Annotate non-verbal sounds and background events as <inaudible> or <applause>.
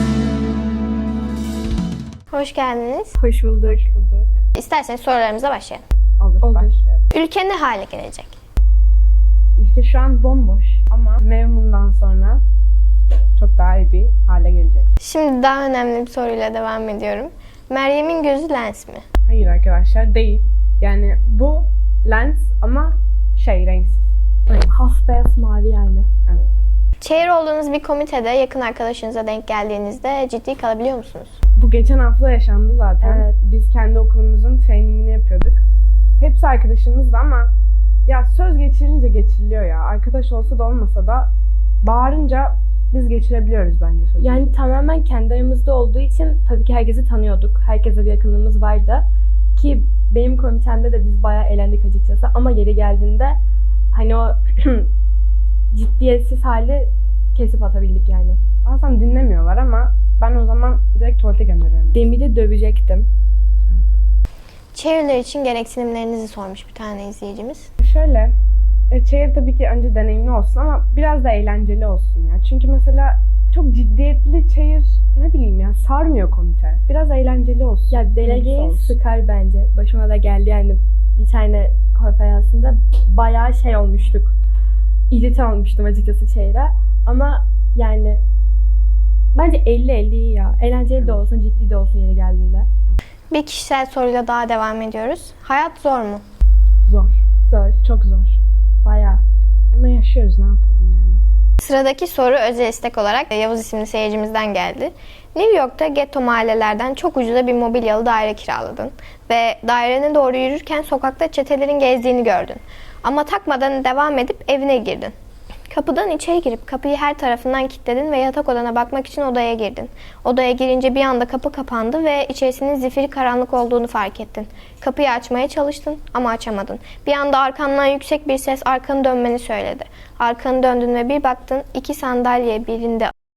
Hoş geldiniz. Hoş bulduk. bulduk. İsterseniz sorularımıza başlayalım. Olur, Olur. başlayalım. Ülke ne hale gelecek? Ülke şu an bomboş ama Memnun'dan sonra çok daha iyi bir hale gelecek. Şimdi daha önemli bir soruyla devam ediyorum. Meryem'in gözü lens mi? Hayır arkadaşlar değil. Yani bu lens ama şey renksiz. Has beyaz mavi yani. Evet. Chair olduğunuz bir komitede yakın arkadaşınıza denk geldiğinizde ciddi kalabiliyor musunuz? Bu geçen hafta yaşandı zaten. Evet. Biz kendi okulumuzun trainingini yapıyorduk. Hepsi arkadaşımızdı ama ya söz geçirilince geçiriliyor ya. Arkadaş olsa da olmasa da bağırınca biz geçirebiliyoruz bence sözü. Yani tamamen kendi aramızda olduğu için tabii ki herkesi tanıyorduk. Herkese bir yakınlığımız vardı. Ki benim komitemde de biz bayağı eğlendik açıkçası. Ama yeri geldiğinde hani o <clears throat> ciddiyetsiz hali kesip atabildik yani. Bazen dinlemiyorlar ama ben o zaman direkt tuvalete gönderiyorum. Demir'i dövecektim. Chair'ler için gereksinimlerinizi sormuş bir tane izleyicimiz. Şöyle, chair tabii ki önce deneyimli olsun ama biraz da eğlenceli olsun ya. Çünkü mesela çok ciddiyetli chair ne bileyim ya sarmıyor komite. Biraz eğlenceli olsun. Ya delegeyi sıkar bence. Başıma da geldi yani bir tane konferansında bayağı şey olmuştuk. İrite olmuştum açıkçası şeyle. Ama yani bence 50-50 iyi ya. Eğlenceli de olsun, ciddi de olsun yeri geldiğinde. Bir kişisel soruyla daha devam ediyoruz. Hayat zor mu? Zor. Zor, Çok zor. Ama yaşıyoruz ne yapalım yani. Sıradaki soru özel istek olarak Yavuz isimli seyircimizden geldi. New York'ta getto mahallelerden çok ucuza bir mobilyalı daire kiraladın ve dairene doğru yürürken sokakta çetelerin gezdiğini gördün. Ama takmadan devam edip evine girdin. Kapıdan içeri girip kapıyı her tarafından kilitledin ve yatak odana bakmak için odaya girdin. Odaya girince bir anda kapı kapandı ve içerisinin zifiri karanlık olduğunu fark ettin. Kapıyı açmaya çalıştın ama açamadın. Bir anda arkandan yüksek bir ses arkanı dönmeni söyledi. Arkanı döndün ve bir baktın iki sandalye birinde